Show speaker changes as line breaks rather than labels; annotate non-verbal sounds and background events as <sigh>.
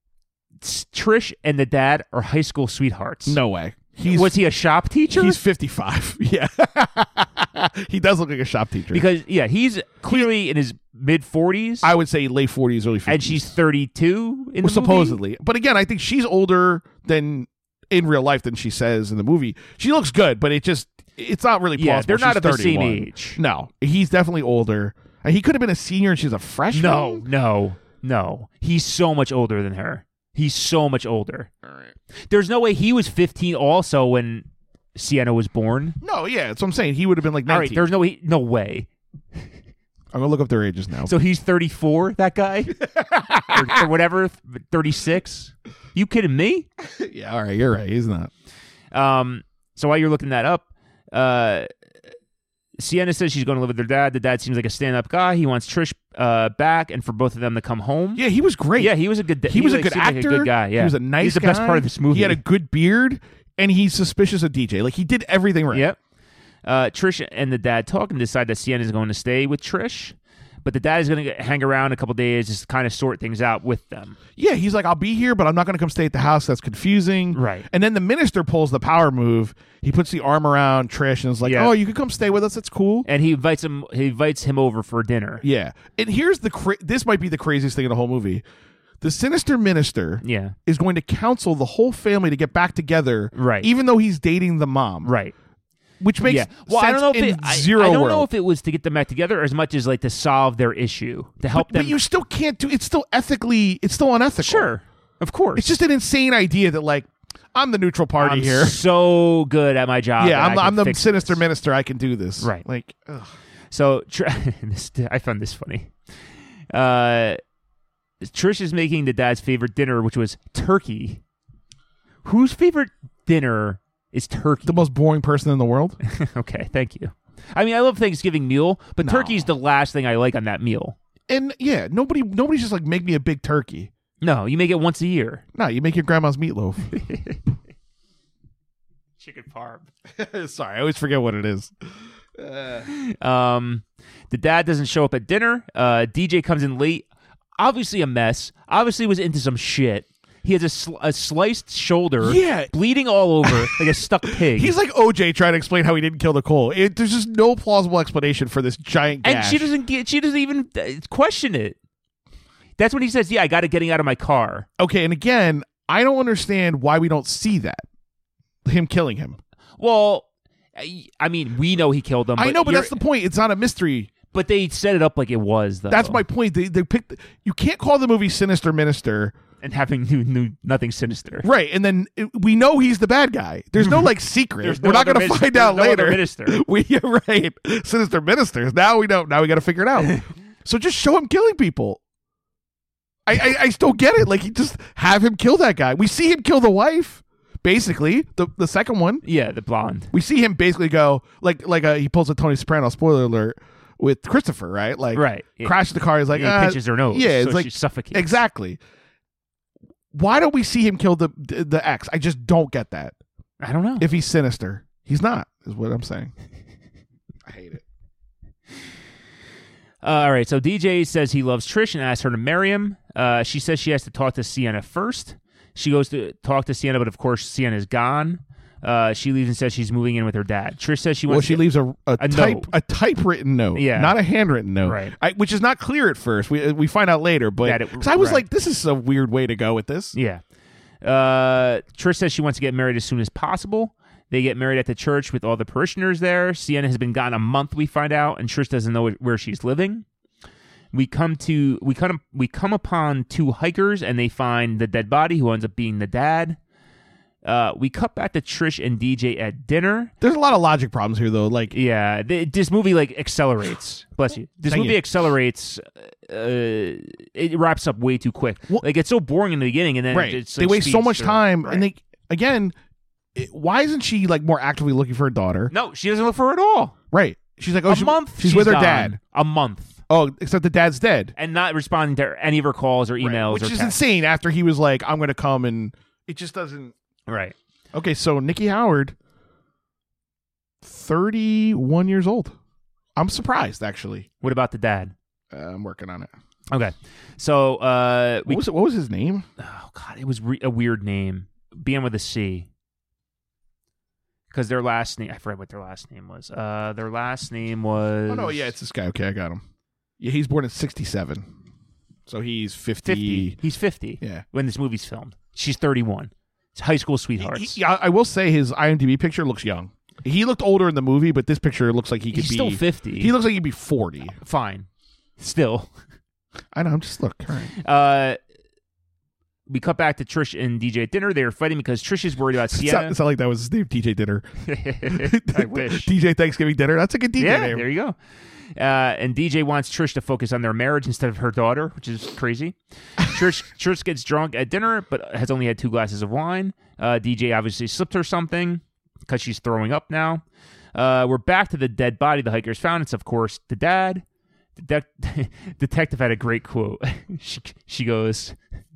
S- Trish and the dad are high school sweethearts.
No way. He's
Was he a shop teacher?
he's fifty five. <laughs> Yeah, he does look like a shop teacher.
because, yeah, he's clearly in his mid 40s,
I would say late forties, early fifties.
and she's 32 in the movie.
supposedly. But again, I think she's older than in real life than she says in the movie. She looks good, but it just it's not really
Yeah,
possible.
they're not
She's
at the same
31.
age.
No, he's definitely older. And He could have been a senior and she's a freshman.
No, no, no. He's so much older than her. He's so much older. There's no way he was 15 also when Sienna was born.
no, yeah, that's what I'm saying. He would have been like
All right,
19.
there's no way. No way.
I'm gonna look up their ages now.
So he's 34, that
<laughs>
guy? or, or whatever, 36? You kidding me?
yeah, all right, you're right. He's not.
Um, so while you're looking that up, uh, Sienna says she's going to live with her dad. The dad seems like a stand up guy. He wants Trish uh, back and for both of them to come home.
Yeah, he was great.
Yeah, he was a good.
he, was
like,
a good
seemed like
actor.
a good guy. Yeah,
he was a nice.
He's the best
guy.
part of this movie.
He had a good beard, and he's suspicious of DJ. Like he did everything right.
Yep. Uh, Trish and the dad talk and decide that Sienna is going to stay with Trish, but the dad is going to hang around a couple days just kind of sort things out with them.
Yeah, he's like, I'll be here, but I'm not going to come stay at the house. That's confusing.
Right.
And then the minister pulls the power move. He puts the arm around Trish and is like,
Yeah.
Oh, you could come stay with us. It's cool.
And he invites him. He invites him over for dinner.
yeah. And here's the cra- this might be the craziest thing in the whole movie. The sinister minister
Yeah.
is going to counsel the whole family to get back together,
Right.
Even though he's dating the mom,
Right.
Which makes
yeah. Well, I
sense
don't know if
in
it, I-
zero
I, don't
world.
know if it was to get them back together as much as like to solve their issue to help
but
them.
you still can't do. It's still ethically. It's still unethical.
sure, of course.
It's just an insane idea that like I'm the neutral party
I'm
here.
so good at my job.
yeah,
that
I'm,
I can
I'm the
fix
sinister
this.
minister. I can do this.
Right.
Like, ugh.
So Tr- <laughs> this, I found this funny. Uh, Trish is making the dad's favorite dinner, which was turkey. Whose favorite dinner is turkey?
the most boring person in the world.
okay, thank you. I mean, I love Thanksgiving meal, but
No.
turkey's the last thing I like on that meal.
<laughs> and yeah, nobody, nobody's just like make me a big turkey.
No, you make it once a year.
No, you make your grandma's meatloaf.
<laughs>
<laughs>
Chicken parm.
Sorry, I always forget what it is.
Um, the dad doesn't show up at dinner. Uh, DJ comes in late. Obviously a mess. Obviously was into some shit. He has a, sl- a sliced shoulder.
Yeah.
bleeding all
<laughs>
over like a stuck pig.
He's like OJ trying to explain how he didn't kill Nicole. It, there's just no plausible explanation for this giant
and
gash.
she doesn't get. She doesn't even uh, question it. That's when he says, "Yeah, I got it getting out of my car."
okay, and again, I don't understand why we don't see that him killing him.
Well, I I mean, we know he killed them.
I know, but
you're-
that's the point. It's not a mystery.
But they set it up like it was though.
That's my point. They they picked. You can't call the movie Sinister Minister,
and having new, new nothing sinister.
right? And then it- we know he's the bad guy.
<laughs>
There's no like secret.
There's no
We're not
other
going to
minis-
find
there's
out
no other
later.
minister.
<laughs> We you're right. Sinister ministers. Now we know. Now we got to figure
<laughs>
it out. so just show him killing people. I, I I still get it. Like you just have him kill that guy. We see him kill the wife. Basically, the the second one.
Yeah, the blonde.
we see him basically go like like uh, he pulls a Tony Soprano spoiler alert with Christopher, right? Like
Right. Yeah.
crashes the car. He's like
He
"Ah."
pinches her nose.
Yeah,
so
it's like
she suffocates.
exactly. Why don't we see him kill the the the ex? I just don't get that.
I don't know.
If he's sinister, he's not. Is what
<laughs>
I'm saying. I hate it.
Uh, all right, so DJ says he loves Trish and asks her to marry him. Uh, she says she has to talk to Sienna first. She goes to talk to Sienna, but of course Sienna's gone. Uh, she leaves and says she's moving in with her dad. Trish says she
Well,
wants.
she leaves a a, type
note.
a typewritten note,
Yeah.
not a handwritten note,
Right.
I, which is not clear at first. We we find out later, but
That it-
'cause I was
right.
like, this is a weird way to go with this.
yeah. Uh, Trish says she wants to get married as soon as possible. They get married at the church with all the parishioners there. Sienna has been gone a month. We find out, and Trish doesn't know where she's living. We come to we come we come upon two hikers, and they find the dead body, who ends up being the dad. Uh, we cut back to Trish and DJ at dinner.
There's a lot of logic problems here, though. Like
Yeah, th- this movie like
<sighs>
accelerates. Bless you. This
Thank
movie
you.
accelerates. Uh, it wraps up way too quick.
Well-
like it's so boring in the beginning, and then
right.
it's,
they
like,
waste so
speeds
much
through.
time,
Right.
and they again, it, why isn't she like more actively looking for her daughter?
no, she doesn't look for her at all.
Right. She's like, oh,
a
she-
month.
She's, with her
gone.
dad.
A month,
Oh, except the dad's dead,
and not responding to any of her calls or emails
which
or
is
texts.
insane. After he was like, I'm going to come, and it just doesn't.
Right.
Okay, so Nikki Howard, thirty-one years old. I'm surprised, actually.
What about the dad?
Uh, I'm working on it.
Okay. So uh, we.
What was, it, what was his name?
Oh God, it was re- a weird name. Began with a C. Because their last name, I forget what their last name was. Uh, their last name was.
Oh no, yeah, it's this guy. Okay, I got him. Yeah, he's born in '67, so he's 50.
50. He's 50
Yeah.
when this movie's filmed. She's 31. It's high school sweethearts.
Yeah, I will say his IMDb picture looks young. He looked older in the movie, but this picture looks like he could
He's
be
still 50.
He looks like he'd be forty.
Fine. Still.
I know. I'm just look. all right.
Uh, we cut back to Trish and DJ at dinner. They are fighting because Trish is worried about
<laughs> It's not,
Sienna.
it's not like that was his name. DJ dinner. <laughs>
<laughs> I wish.
DJ Thanksgiving dinner. That's a good DJ
yeah,
name.
there you go. Uh, and DJ wants Trish to focus on their marriage instead of her daughter, which is
<laughs>
crazy. Trish, Trish gets drunk at dinner, but has only had two glasses of wine. Uh, DJ obviously slipped her something because she's throwing up now. Uh, we're back to the dead body the hikers found. It's, of course, the dad. The de- <laughs> detective had a great quote. <laughs> she, she goes,